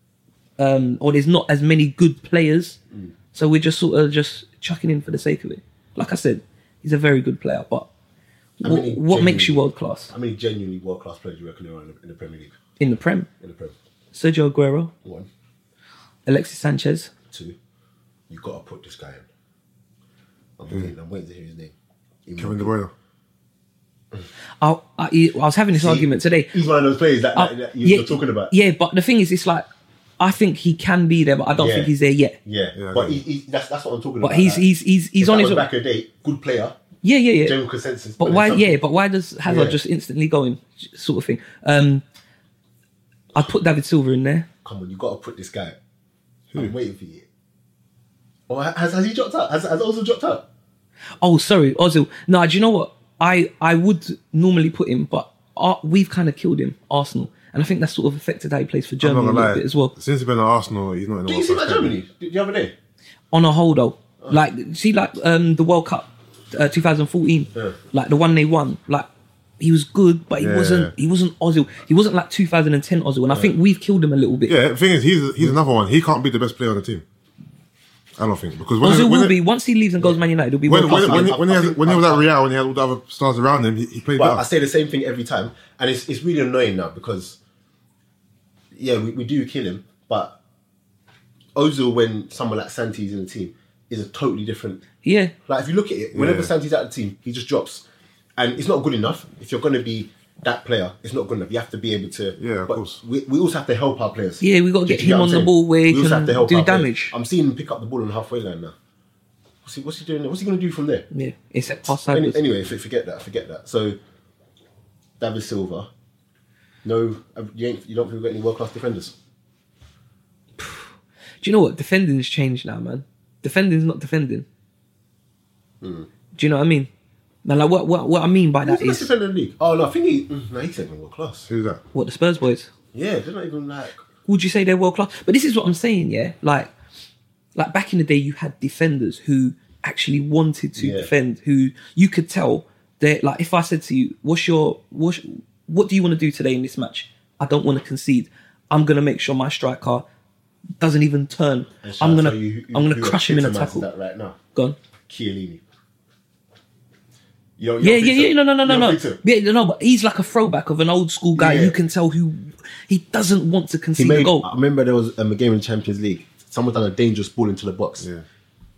um, or there's not as many good players. Hmm. So we're just sort of just chucking in for the sake of it. Like I said, he's a very good player, but. How What, many what makes you genuinely- world class How many genuinely world class players do you reckon there are in the, in the Premier League? in the Prem? In the Prem, Sergio Aguero, one, Alexis Sanchez, two. You got to put this guy in. I'm Hmm. waiting. I'm waiting to hear his name. He might Kevin be- De Bruyne. I, I, I was having this argument today. He's one of those players that, Uh, that, that you're talking about. Yeah, but the thing is, it's like I think he can be there, but I don't Yeah. think he's there yet. Yeah, Yeah, I but know. he, he, that's that's what I'm talking But about. he's like, he's he's if he's that on was his back in the day. Good player, yeah yeah yeah. general consensus. but then why? some- Yeah, but why does Hazard Yeah. just instantly go in sort of thing? Um, I put David Silver in there. Come on, you got to put this guy. I'm waiting for you. Oh, has has he dropped out? Has has also dropped out? Oh, sorry, Ozil. No, do you know what? I I would normally put him, but uh, we've kind of killed him, Arsenal, and I think that's sort of affected how he plays for I'm not Germany a gonna little lie. bit as well. Since he's been at Arsenal, he's not in the Did you see Class that category. Germany the the other day? on a whole though. Oh. Like see like um the World Cup uh, 2014, Yeah. like the one they won. Like he was good, but he Yeah. wasn't. He wasn't Ozil. He wasn't like 2010 Ozil, and I think we've killed him a little bit. Yeah, the thing is, he's he's another one. He can't be the best player on the team. I don't think because when Ozil when will be once he leaves and goes Man United. He'll be when world when, class. when, I- he, I- when, he, I has, think- when he was I- at Real and he had all the other stars around him, he, he played But well. I say the same thing every time, and it's it's really annoying now because yeah, we, we do kill him, but Ozil when someone like Santi's in the team is a totally different. yeah, Like if you look at it, whenever Yeah. Santi's out of the team, he just drops, and it's not good enough. If you're going to be that player, it's not good enough. You have to be able to. Yeah, of but course. We, we also have to help our players. Yeah, we gotta Do you get get him what on the I'm saying? ball where he We also can have to help do our players. damage. I'm seeing him pick up the ball on the halfway line now. What's he, what's he doing? What's he going to do from there? yeah. Except past Any, sideways. anyway, f- forget that. Forget that. So, David Silva. No, uh, you, ain't, you don't think we've got any world class defenders. Do you know what? Defending's changed now, man. Defending's not defending. Hmm. Do you know what I mean? Man, like what what what I mean by Who's that the best is defender in the league? Oh no, I think he. mm, No, he's not even world class. Who's that? what the Spurs boys. Yeah, they're not even like. would you say they're world class? But this is what I'm saying, yeah. Like like back in the day, you had defenders who actually wanted to Yeah. defend. Who you could tell that, like, if I said to you, "What's your what's, what do you want to do today in this match?" I don't want to concede. I'm gonna make sure my striker doesn't even turn. I'm gonna I'm gonna crush him in a tackle. That right now, Gone. Chiellini. You don't- Yeah, you don't yeah, think so? yeah. No, no, no, You no, don't no. think so? Yeah, no, but he's like a throwback of an old school guy. Yeah. You can tell who he doesn't want to He concede the made. goal. I remember there was um, a game in Champions League. Someone done a dangerous ball into the box. Yeah.